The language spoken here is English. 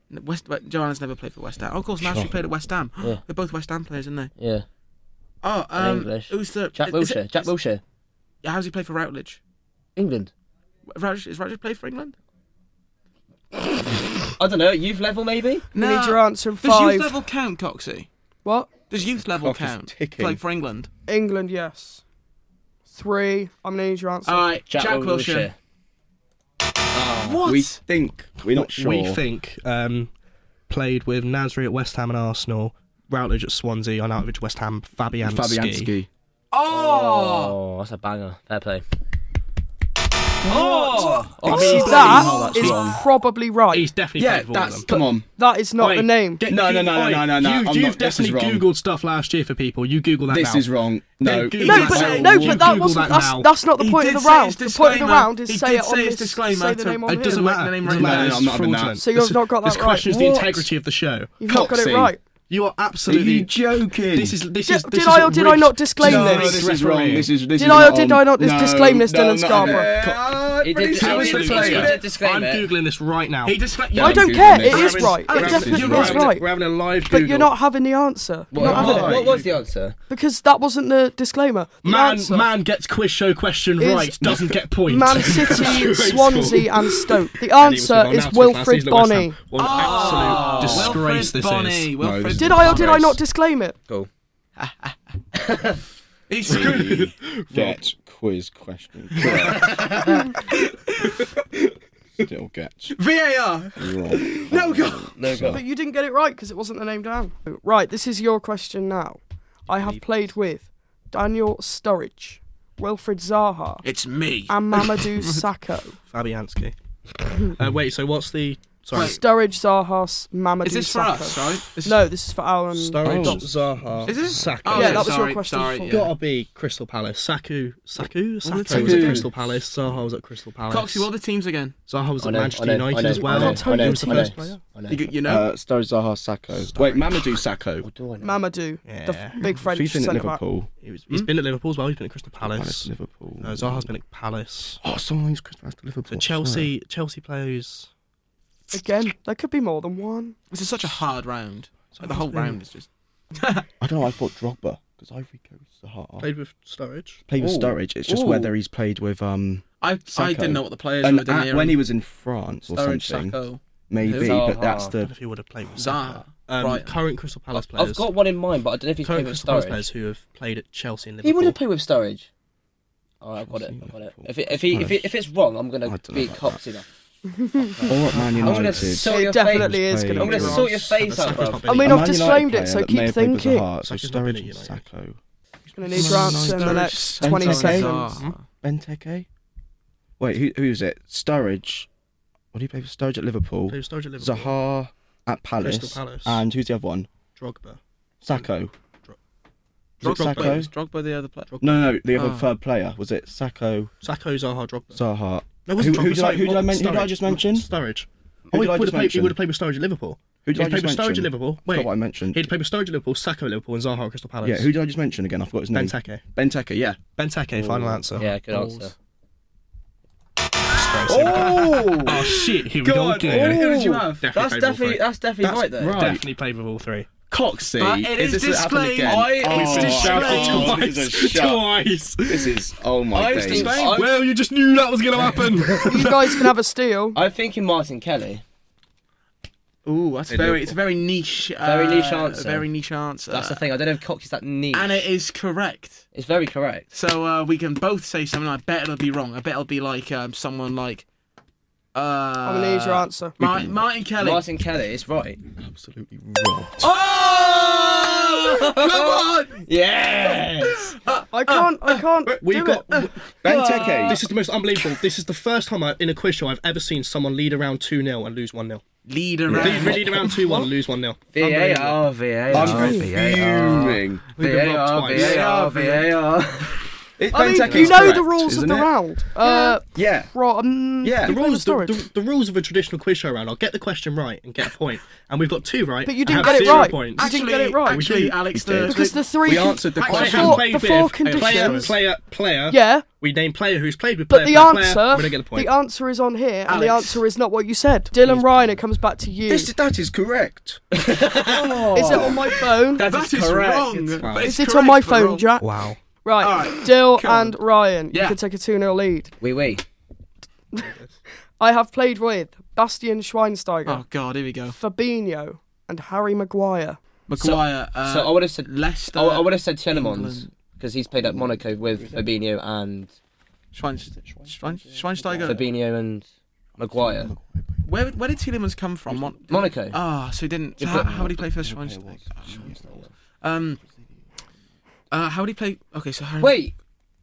N- West, West Joanna's never played for West Ham. Oh, of course, Nasri played at West Ham. Yeah. They're both West Ham players, aren't they? Yeah, Oh, um, English. who's the Jack is it- Wilshere. Jack is- Wilshere. yeah, How's he play for Routledge? England. Routledge is Routledge played for England? I don't know. Youth level, maybe. We need your answer in Does five. youth level count, Coxie? What? Does youth level Clock is count? ticking. Playing for England. England, yes. Three. I'm going to need your answer. Uh, All right, Jack, Jack, Wilshere. Wilshere. What? We think we're not sure. We think um, played with Nasri at West Ham and Arsenal, Routledge at Swansea, and Arnautovic West Ham, Fabianski. Fabianski. oh, Oh, that's a banger. Fair play. Oh, mean, see, bloody hell, that that's is wrong. probably right. He's definitely Yeah, played for all of that's them. come on. That is not the name. Get- No, no, no, no, Oi, no, no, no, You, you've I'm not. This is definitely wrong. googled stuff last year for people. You Google that This now. is wrong. No, Google No, Google but that. no, You but that Google wasn't. that that's, now. that's not the He point of did the say round. his The point of the disclaimer. round is He say did it on say his this. Say disclaimer the to- name it on doesn't here. matter. the name right Doesn't matter. now. No, I'm It's not having that. fraudulent. So you've This- not got that This questions right. the What? integrity of the show. You've not got it Coxie. right. You are Are you absolutely. joking? This is this Did- is. This did I is or did I rigged- not disclaim no, this? no, this is wrong. This is this Did is I or not did on. I not dis- no, disclaim this, no, Dylan Scarborough? Scarborough? It did- It it was was a disclaimer. disclaimer. Disclaimer. I'm googling this right now. he just. Yeah, I I'm don't Googling care. this. It is Alex- right. It Alex, definitely you're is right. right. We're having a live Google. But you're not having the answer. What, You're not having what, it. Why? what was the answer? Because that wasn't the disclaimer. The Man, answer, man gets quiz show question Is- right. Doesn't get points. Man City, Swansea, and Stoke. The answer is Wilfred Bonny. What an absolute disgrace Wilfred this Bonny. is. Wilfred this is Did I or did I Disgrace. not disclaim it? He's screwed. Get quiz question. Still get VAR. wrong. No God. No go. But you didn't get it right because it wasn't the name down. Right, this is your question now. I have played with Daniel Sturridge, Wilfred Zaha, It's me. and Mamadou Sakho. Fabianski. Uh, wait, so what's the. Sorry. Wait. Sturridge, Zaha, S- Mamadou Is this for Sakho. us? Right. This is- No, this is for Alan. Sturridge, Oh. Zaha, Is it? Saka. Oh, Yeah, yeah, that was your sorry, question sorry, before. yeah. Gotta be Crystal Palace. Saku, Saku, Saku, Saku. was at Crystal Palace. Zaha was at Crystal Palace. Coxie, what are the teams again? Zaha was I at know, Manchester I know, I United know, as well. I know, I know, he was the I know. first player. I know. You, you know. Uh, Sturridge Zaha Sacco. Wait, Mamadou Sacco. What do I know? Mamadou, the Yeah. f- big French She's been at centre back. Liverpool. He was, he's been at Liverpool as well. He's been at Crystal Palace, Palace. Liverpool. No, Zaha's been at Palace. Oh, someone who's Crystal Palace to The Liverpool. Chelsea, Chelsea player who's Again, there could be more than one. This is such a hard round. Like, the whole round is just. I don't know. I thought Drogba because Ivory Coast Zaha played, played with Sturridge. with Ooh. Sturridge. It's just Ooh. whether he's played with um I I Sacco. didn't know what the players and were. Didn't hear when he him. was in France or Sturridge, something. Sacco, Who? Maybe, but that's Zaha. I don't know the if he would have played with Zaha. Saka. Um, right. Current Crystal Palace players. I've got one in mind, but I don't know if he's current playing with Crystal Palace players Sturridge. who have played at Chelsea and He Liverpool. would have played with Sturridge. Oh, I've got it. I've got it. If it, if he if, it, if it's wrong, I'm I gonna don't know be about cops enough. or at Man gonna United. sell- Sort It your definitely face. is going to I'm be gonna wrong. sort your face Saka's out, bruv. not been I in mean, A I've the Prem- Man United disclaimed it, player so that may keep have played with thinking. Zaha, So Saka's not been at Sturridge and United. Sacco. Going to need your answer in the Sturridge, next Sacco, 20 Zaha. seconds. Hmm? Zaha. Benteke. Wait, who who is it? Sturridge. What do you play for Sturridge at Liverpool? Played with Sturridge at Liverpool. Zaha at Palace. Crystal Palace. And who's the other one? Drogba. Sacco. Is it Drogba, Sacco? was Drogba the other player. No, no, the other Ah. third player was it Sacco, Sacco, Zaha, Drogba. Zaha. No, it wasn't Drogba, Who- who did I- sorry, who did I what- men- who did I Sturridge. just mention? Sturridge. Who oh, did I he would just have played, he mention? would have played with Sturridge at Liverpool. Who did He'd I played with just Sturridge mention? at Liverpool. Forgot Wait, what I mentioned. he'd played with Sturridge at Liverpool, Sacco at Liverpool, and Zaha at Crystal Palace. Yeah, who did I just mention again? I forgot his name. Benteke. Benteke, yeah. Benteke, final answer. Yeah, good Balls. answer. Oh, Oh shit, here we go God, again. oh, Who did you have? Definitely That's played with all definitely three. that's definitely right there. right. Definitely played with all three. Coxie. But it is this happened displayed. again? I- it's I've been displayed. shouted Oh, This is a shout. Oh, Twice. This is oh my I was days. displayed. I- Well, you just knew that was going to happen. You guys can have a steal. I'm thinking Martin Kelly. Ooh, that's very. It's a very niche. Uh, Very niche answer. Very niche answer. That's the thing. I don't know if Cox is that neat. And it is correct. It's very correct. So uh, we can both say something. I bet it'll be wrong. I bet it'll be like um, someone like. Uh, I'm going to need your answer. Martin, Martin Kelly. Martin Kelly is right. Absolutely robbed. Oh! Come on! Yes. I can't, I can't We've do got. it. Ah. Benteke. This is the most unbelievable. This is the first time I, in a quiz show I've ever seen someone lead around 2 0 and lose 1 0. Lead Lead, around. lead around 2 1 and lose 1 0. VAR, VAR, I'm fuming. We've been robbed twice. VAR, VAR. It- I mean, Benteke you is know correct, the rules of isn't the it? round. Uh, Yeah. pro- um, do Yeah. The The you play with rules, the, storage? the, the rules of a traditional quiz show round. I'll get the question right and get a point, and we've got two right. But you and didn't have get it zero right. Points. You didn't get it right. We Actually, did. Alex, We the, did. because the three. We answered the the question. four, played the with four a conditions. Player, player, player. Yeah. We name player who's played with But player. the player, Player. answer, We don't get the point. the answer is on here, and the Alex. answer is not what you said. Dylan Ryan, it comes back to you. This that is correct. is it on my phone? that is wrong. but is it's it on my correct, but phone, wrong. Jack? wow. Right, Alright, Dill come on. and Ryan, you Yeah. can take a 2 0 lead. Wee wee. I have played with Bastian Schweinsteiger, Oh God, here we go. Fabinho, and Harry Maguire. Maguire. uh, so I would have said Leicester. I, I would have said Chenemons England. because he's played at Monaco with Fabinho and Schweins- Schwein- Schweinsteiger. Fabinho and Maguire. Where, where did Tielemans come from? Mon- Monaco. Ah, so he didn't. So Yeah, how, but- how would he play for Schweinsteiger? Um, uh, how would he play? Okay, so Harry. Wait.